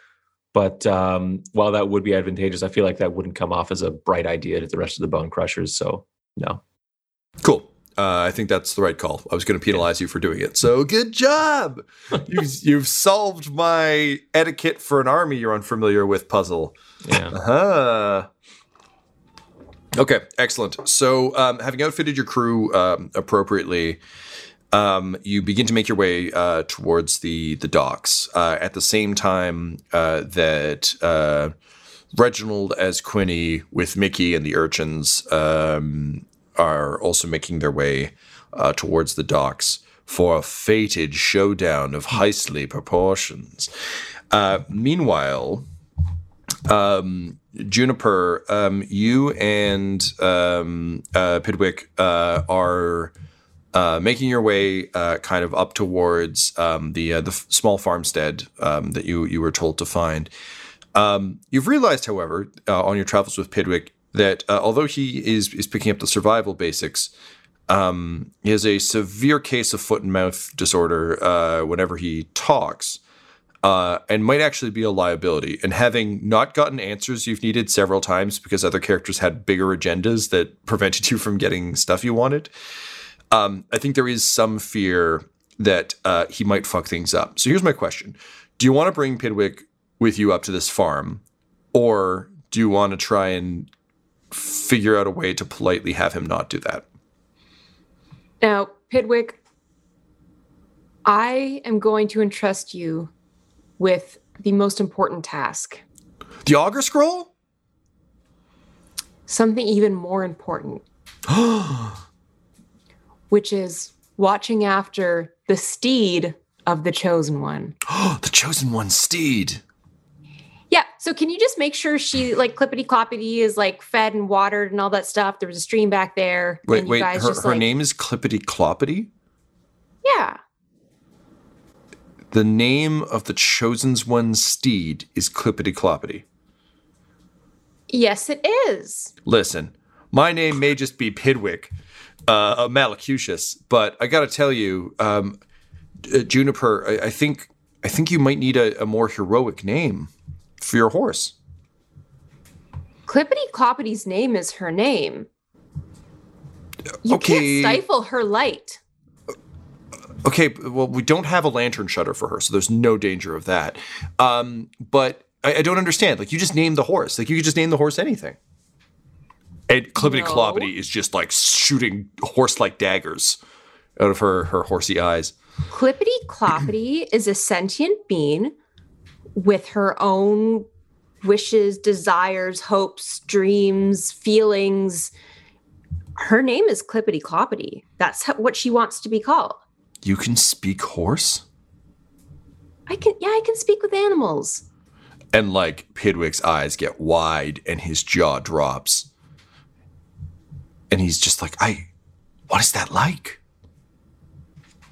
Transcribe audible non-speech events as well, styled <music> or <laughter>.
but um, while that would be advantageous, I feel like that wouldn't come off as a bright idea to the rest of the bone crushers. So no. Cool. Uh, I think that's the right call. I was going to penalize you for doing it. So good job. <laughs> you've, you've solved my etiquette for an army you're unfamiliar with puzzle. Yeah. <laughs> Uh-huh. Okay, excellent. So, um, having outfitted your crew um, appropriately, um, you begin to make your way uh, towards the the docks. Uh, at the same time uh, that uh, Reginald as Quinny with Mickey and the urchins um, are also making their way uh, towards the docks for a fated showdown of heistly proportions. Uh, meanwhile, um, Juniper, um, you and um, Pidwick are uh, making your way uh, kind of up towards um, the uh, the f- small farmstead um, that you you were told to find. Um, you've realized, however, uh, on your travels with Pidwick, that uh, although he is is picking up the survival basics, um, he has a severe case of foot and mouth disorder whenever he talks and might actually be a liability. And having not gotten answers you've needed several times because other characters had bigger agendas that prevented <laughs> you from getting stuff you wanted, um, I think there is some fear that uh, he might fuck things up. So here's my question Do you want to bring Pidwick with you up to this farm, or do you want to try and figure out a way to politely have him not do that? Now, Pidwick, I am going to entrust you with the most important task. The Augur Scroll? Something even more important, <gasps> <gasps> which is watching after the steed of the chosen one. <gasps> the chosen one steed. Yeah. So can you just make sure she like clippity cloppity is like fed and watered and all that stuff? There was a stream back there. Wait, and you wait. guys Her, just, her like- name is Clippity Cloppity? Yeah. The name of the chosen one's steed is Clippity Cloppity. Yes, it is. Listen, my name may just be Pidwick, uh, uh, Malacutius, but I got to tell you, um, uh, Juniper, I, I think I think you might need a, a more heroic name for your horse. Clippity Cloppity's name is her name. You Okay. can't stifle her light. Okay, well, we don't have a lantern shutter for her, so there's no danger of that. Um, but I, I don't understand. Like, you just named the horse. Like, you could just name the horse anything. And Clippity No. Cloppity is just like shooting horse-like daggers out of her her horsey eyes. Clippity Cloppity <clears throat> is a sentient being with her own wishes, desires, hopes, dreams, feelings. Her name is Clippity Cloppity. That's what she wants to be called. You can speak horse, I can, yeah, I can speak with animals. and like Pidwick's eyes get wide and his jaw drops, and he's just like, "I, what is that like?"